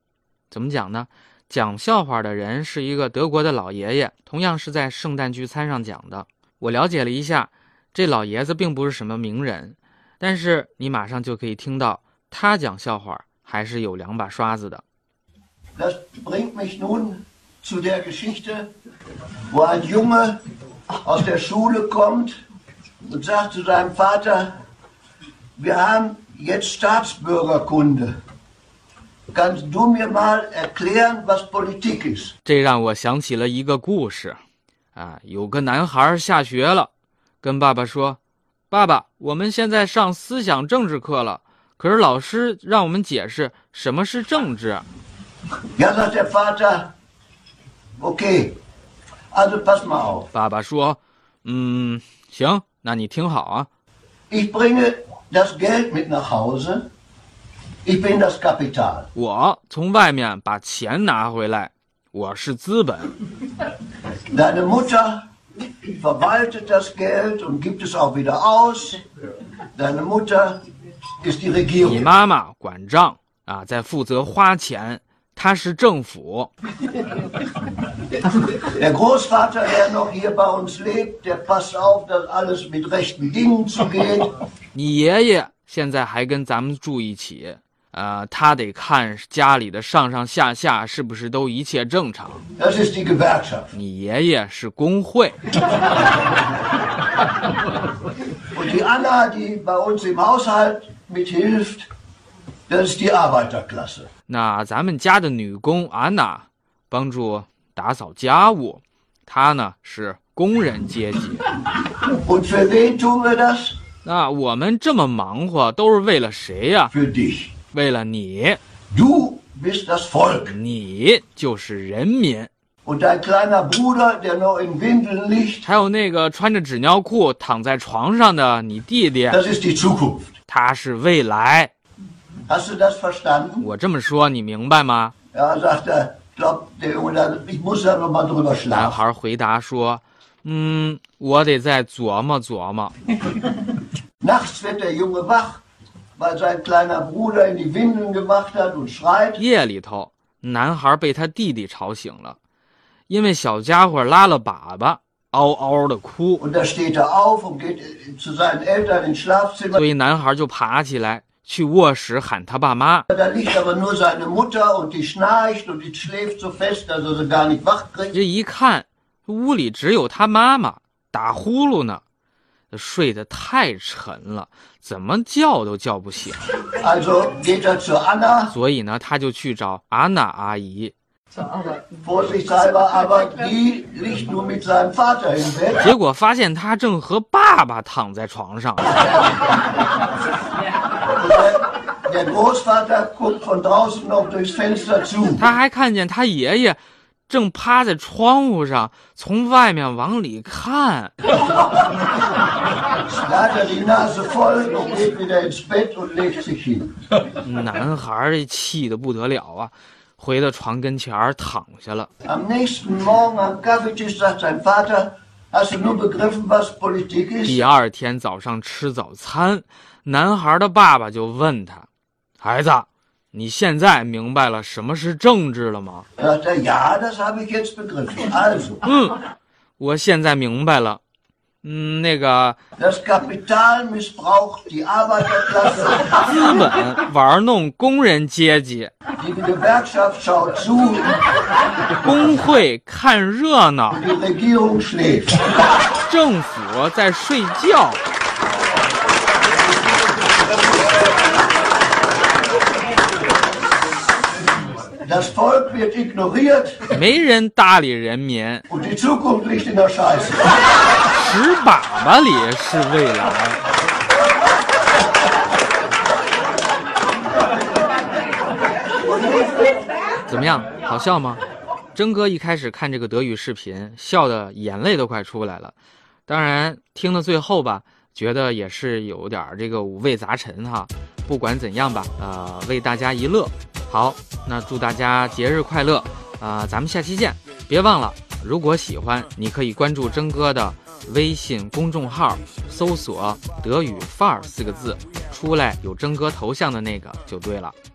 怎么讲呢？讲笑话的人是一个德国的老爷爷，同样是在圣诞聚餐上讲的。我了解了一下，这老爷子并不是什么名人，但是你马上就可以听到他讲笑话还是有两把刷子的。 Das bringt mich nun zu der Geschichte, wo ein Junge aus der Schule kommt und sagt zu seinem Vater, wir haben jetzt Staatsbürgerkunde. Kannst du mir mal erklären, was Politik ist? 这让我想起了一个故事，啊，有个男孩下学了，跟爸爸说：“爸爸，我们现在上思想政治课了，可是老师让我们解释什么是政治。 Ja, sagt der Vater, okay, also pass mal auf. ”爸爸说：“嗯，行，那你听好啊， Ich bringe das Geld mit nach Hause. Ich bin das Kapital. 我从外面把钱拿回来，我是资本； Deine Mutter verwaltet das Geld und gibt es auch wieder aus. Deine Mutter ist die 你 Regierung. 妈妈管账啊，在负责花钱，她是政府。 Der Großvater, der noch hier bei uns lebt, der passt auf, dass alles mit rechten Dingen zugeht. 你爷爷现在还跟咱们住一起，呃，他得看家里的上上下下是不是都一切正常。 Das ist die Gewerkschaft. 你爷爷是工会， Und die Anna, die bei uns im Haushalt mithilft, das ist die Arbeiterklasse. 那咱们家的女工安娜帮助打扫家务，她呢是工人阶级。 Und für wen tun wir das? 那我们这么忙活都是为了谁呀、 Für dich. 为了你， Du bist das Volk. 你就是人民。 Und dein kleiner Bruder, der noch in Windeln liegt, 还有那个穿着纸尿裤躺在床上的你弟弟， das ist die Zukunft. 他是未来。 Hast du das verstanden? 我这么说你明白吗？ Ja, sagt er. Glaubt der Junge, dann, ich muss da nochmal drüber 男 schlafen. 孩回答说：“嗯，我得再琢磨琢磨。 Nachts wird der Junge wach, weil sein kleiner Bruder in die Windeln gemacht hat und ” schreit. 夜里头，男孩被他弟弟吵醒了，因为小家伙拉了粑粑，嗷嗷的哭， Und da steht er auf und geht äh, zu seinen Eltern ins Schlafzimmer. 所以男孩就爬起来去卧室喊他爸妈。 Da liegt aber nur seine Mutter und die schnarcht und die schläft so fest, dass er sie gar nicht wach kriegt. 这一看，屋里只有他妈妈打呼噜呢，睡得太沉了，怎么叫都叫不醒。 Also geht er zu Anna, 所以呢，他就去找阿娜阿姨。 vorsichtshalber, aber die liegt nur mit seinem Vater im Bett. 结果发现他正和爸爸躺在床上， Und der- Der Großvater guckt von draußen noch durchs Fenster zu. 他还看见他爷爷正趴在窗户上，从外面往里看。 Da hat er die Nase voll und geht wieder ins Bett und legt sich hin. 男孩儿这气得不得了啊，回到床跟前儿躺下了。 Am nächsten Morgen am Kaffeetisch sagt sein Vater, hast du nur begriffen, was Politik 第 ist? 二天早上吃早餐，男孩的爸爸就问他：“孩子，你现在明白了什么是政治了吗 Da sagt er, ja, das habe ich jetzt begriffen. Also,？” 我现在明白了。嗯，那个 das Kapital missbraucht die Arbeiterklasse, 资本玩弄工人阶级， die Gewerkschaft schaut zu und 工会看热闹， die Regierung schläft. 政府在睡觉。 Das Volk wird ignoriert 没人搭理人民， und die Zukunft liegt in der Scheiße. 屎粑粑里是未来。怎么样，好笑吗？真哥一开始看这个德语视频，笑的眼泪都快出来了。当然，听到最后吧，觉得也是有点儿这个五味杂陈哈。不管怎样吧，呃，为大家一乐。好，那祝大家节日快呃乐啊、咱们下期见！别忘了，如果喜欢，你可以关注真哥的微信公众号搜索“德语范儿”四个字，出来有征哥头像的那个就对了。